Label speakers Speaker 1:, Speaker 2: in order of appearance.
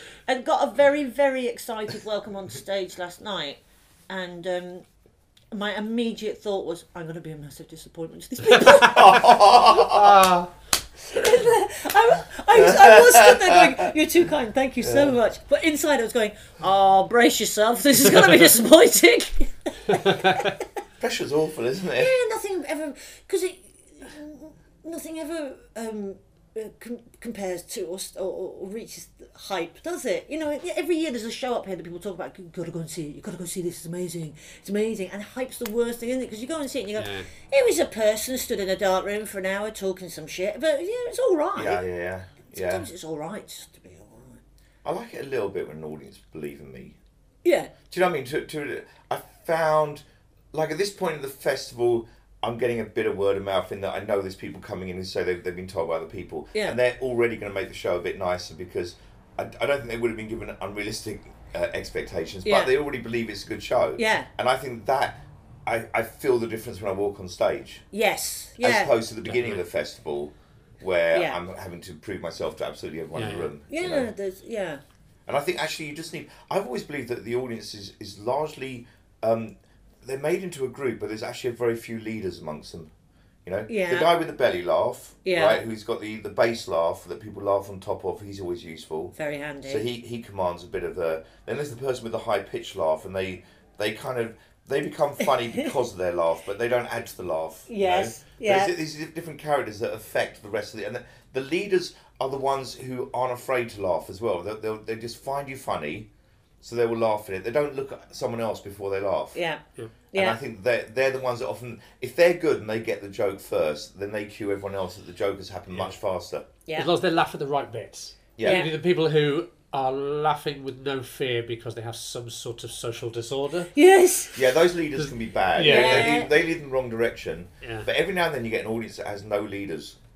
Speaker 1: and got a very very excited welcome on stage last night and um my immediate thought was i'm going to be a massive disappointment to these people I, I, I was stood there going you're too kind thank you so much but inside i was going oh brace yourself this is going to be disappointing
Speaker 2: Pressure's awful, isn't it?
Speaker 1: yeah, nothing ever because it nothing ever um, uh, com- compares to or, st- or, or reaches the hype, does it? You know, every year there's a show up here that people talk about. You gotta go and see it. You gotta go see this. It's amazing. It's amazing. And hype's the worst thing, isn't it? Because you go and see it and you go,
Speaker 3: Yeah.
Speaker 1: it was a person stood in a dark room for an hour talking some shit, but yeah, it's all right.
Speaker 2: Yeah, yeah, yeah. yeah.
Speaker 1: Sometimes it's all right just to be all right.
Speaker 2: I like it a little bit when an audience believe in me.
Speaker 1: Yeah,
Speaker 2: Do you know what I mean? To, to, I found, like, at this point in the festival, I'm getting a bit of word of mouth in that I know there's people coming in who say they've, they've been told by other people.
Speaker 1: Yeah.
Speaker 2: And they're already going to make the show a bit nicer because I, I don't think they would have been given unrealistic uh, expectations,
Speaker 1: Yeah.
Speaker 2: but they already believe it's a good show.
Speaker 1: Yeah.
Speaker 2: And I think that, I, I feel the difference when I walk on stage
Speaker 1: yes,
Speaker 2: as
Speaker 1: yeah,
Speaker 2: opposed to the beginning of the festival where
Speaker 1: Yeah.
Speaker 2: I'm having to prove myself to absolutely everyone in the
Speaker 3: Yeah.
Speaker 2: room. you
Speaker 1: yeah.
Speaker 2: know?
Speaker 1: There's yeah,
Speaker 2: And I think actually you just need. I've always believed that the audience is is largely um, they're made into a group, but there's actually a very few leaders amongst them. You know,
Speaker 1: Yeah.
Speaker 2: the guy with the belly laugh,
Speaker 1: Yeah.
Speaker 2: right? Who's got the the bass laugh that people laugh on top of? He's always useful.
Speaker 1: very handy.
Speaker 2: So he he commands a bit of the. Then there's the person with the high pitched laugh, and they they kind of. They become funny because of their laugh, but they don't add to the laugh. you know?
Speaker 1: Yes,
Speaker 2: But
Speaker 1: yeah.
Speaker 2: it's- These are different characters that affect the rest of the. And the, the leaders are the ones who aren't afraid to laugh as well. They'll, they'll, they just find you funny, so they will laugh at it. They don't look at someone else before they laugh.
Speaker 1: yeah,
Speaker 3: Yeah.
Speaker 2: And I
Speaker 1: yeah,
Speaker 2: think they're, they're the ones that often, if they're good and they get the joke first, then they cue everyone else that the joke has happened much faster.
Speaker 1: yeah.
Speaker 3: As long as they laugh at the right bits.
Speaker 2: Yeah.
Speaker 3: Maybe the people who are laughing with no fear because they have some sort of social disorder.
Speaker 1: Yes.
Speaker 2: Yeah, those leaders can be bad.
Speaker 3: Yeah.
Speaker 2: They- They,
Speaker 1: Yeah.
Speaker 2: lead, they lead in the wrong direction.
Speaker 3: Yeah.
Speaker 2: But every now and then you get an audience that has no leaders.